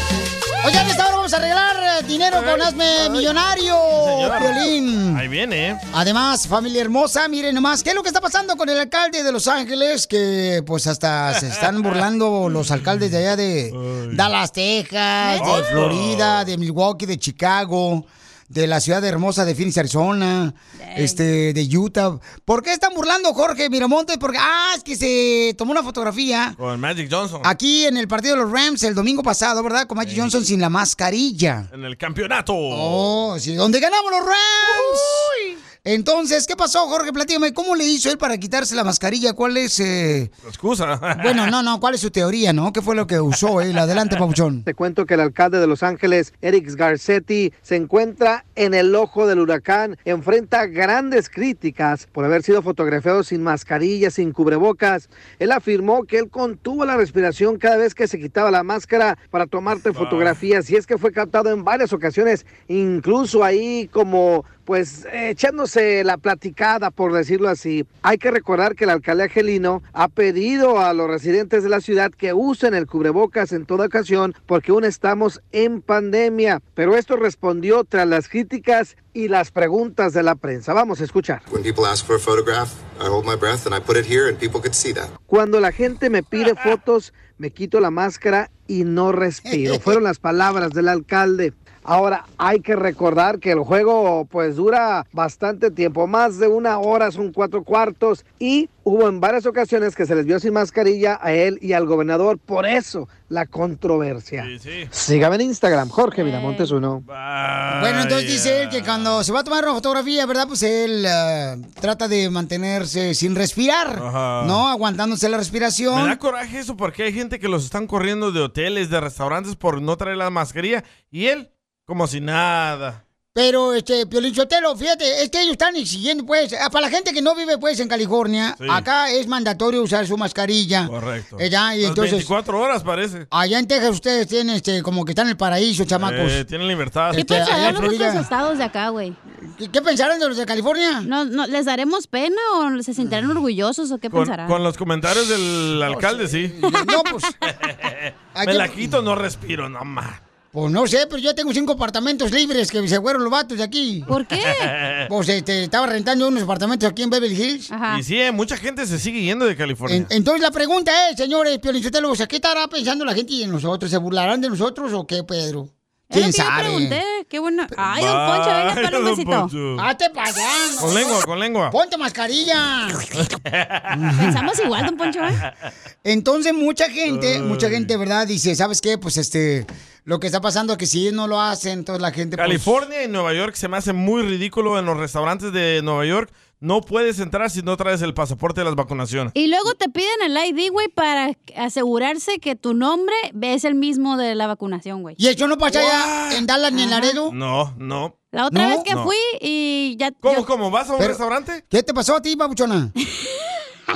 Oigan, esta hora vamos a arreglar eh, dinero con Hazme Millonario, Piolín. Ahí viene, ¿eh? Además, familia hermosa, miren nomás, ¿qué es lo que está pasando con el alcalde de Los Ángeles? Que pues hasta se están burlando los alcaldes de allá de Dallas, Texas, de ¿Neta? Florida, de Milwaukee, de Chicago, de la ciudad hermosa de Phoenix, Arizona, este, de Utah. ¿Por qué están burlando Jorge Miramontes? Porque, ah, es que se tomó una fotografía Con Magic Johnson. aquí en el partido de los Rams el domingo pasado, ¿verdad? Con Magic Johnson sin la mascarilla. En el campeonato. Oh, sí, donde ganamos los Rams. Entonces, ¿qué pasó, Jorge? Platíame, ¿cómo le hizo él para quitarse la mascarilla? ¿Cuál es...? eh, Excusa. Bueno, no, no, ¿cuál es su teoría, no? ¿Qué fue lo que usó él? Adelante, Pabuchón. Te cuento que el alcalde de Los Ángeles, Eric Garcetti, se encuentra en el ojo del huracán. Enfrenta grandes críticas por haber sido fotografiado sin mascarilla, sin cubrebocas. Él afirmó que él contuvo la respiración cada vez que se quitaba la máscara para tomarte fotografías. Y es que fue captado en varias ocasiones, incluso ahí como pues eh, echándose la platicada, por decirlo así. Hay que recordar que el alcalde Angelino ha pedido a los residentes de la ciudad que usen el cubrebocas en toda ocasión porque aún estamos en pandemia. Pero esto respondió tras las críticas y las preguntas de la prensa. Vamos a escuchar. When people ask for a photograph, I hold my breath and I put it here, and people could see that. Cuando la gente me pide fotos, me quito la máscara y no respiro. Fueron las palabras del alcalde. Ahora hay que recordar que el juego pues dura bastante tiempo, más de una hora, son cuatro cuartos y hubo en varias ocasiones que se les vio sin mascarilla a él y al gobernador, por eso la controversia. Sígame en Instagram, Jorge Miramontes uno. Bueno, entonces dice él que cuando se va a tomar una fotografía, ¿verdad? Pues él ah, trata de mantenerse sin respirar, Ajá. ¿no? Aguantándose la respiración. Ah, Me da coraje eso porque hay gente que los están corriendo de hoteles, de restaurantes por no traer la mascarilla y él como si nada. Pero, este, Piolín Sotelo, fíjate, es que ellos están exigiendo, pues, ah, para la gente que no vive, pues, en California, Sí. acá es mandatorio usar su mascarilla. Correcto. Eh, ya, y Las entonces, 24 horas parece. allá en Texas ustedes tienen, este, como que están en el paraíso, chamacos. Eh, tienen libertad. ¿Qué allá en pensarán los Florida. otros estados de acá, güey? ¿Qué pensaron de los de California? Mm. No, no, ¿Les daremos pena o se sentirán orgullosos o qué Con, pensarán? con los comentarios del alcalde, sí. No, pues. Me la quito, no respiro, no más. Pues no sé, pero yo tengo cinco apartamentos libres que se fueron los vatos de aquí. ¿Por qué? Pues este, estaba rentando unos apartamentos aquí en Beverly Hills. Y sí, eh, mucha gente se sigue yendo de California. En- entonces la pregunta es, señores, Piolichotelo, o sea, ¿qué estará pensando la gente de nosotros? ¿Se burlarán de nosotros o qué, Pedro? Es lo ¿Quién que yo sabe? pregunté, qué bueno. Ay, don Poncho, venga para un Vaya, don besito. Poncho. Hazte para allá. Con lengua, con lengua. Ponte mascarilla. Pensamos igual, don Poncho, ¿eh? Entonces mucha gente, mucha gente, ¿verdad? Dice, ¿sabes qué? Pues este, lo que está pasando es que si ellos no lo hacen, entonces la gente... pues, California y Nueva York se me hace muy ridículo en los restaurantes de Nueva York. No puedes entrar si no traes el pasaporte de las vacunaciones. Y luego te piden el ID, güey, para asegurarse que tu nombre es el mismo de la vacunación, güey. ¿Y eso no pasa allá en Dallas ni en Laredo? No, no. La otra ¿No? vez que No. fui y ya... ¿Cómo, yo- cómo? ¿Vas a un Pero- restaurante? ¿Qué te pasó a ti, babuchona?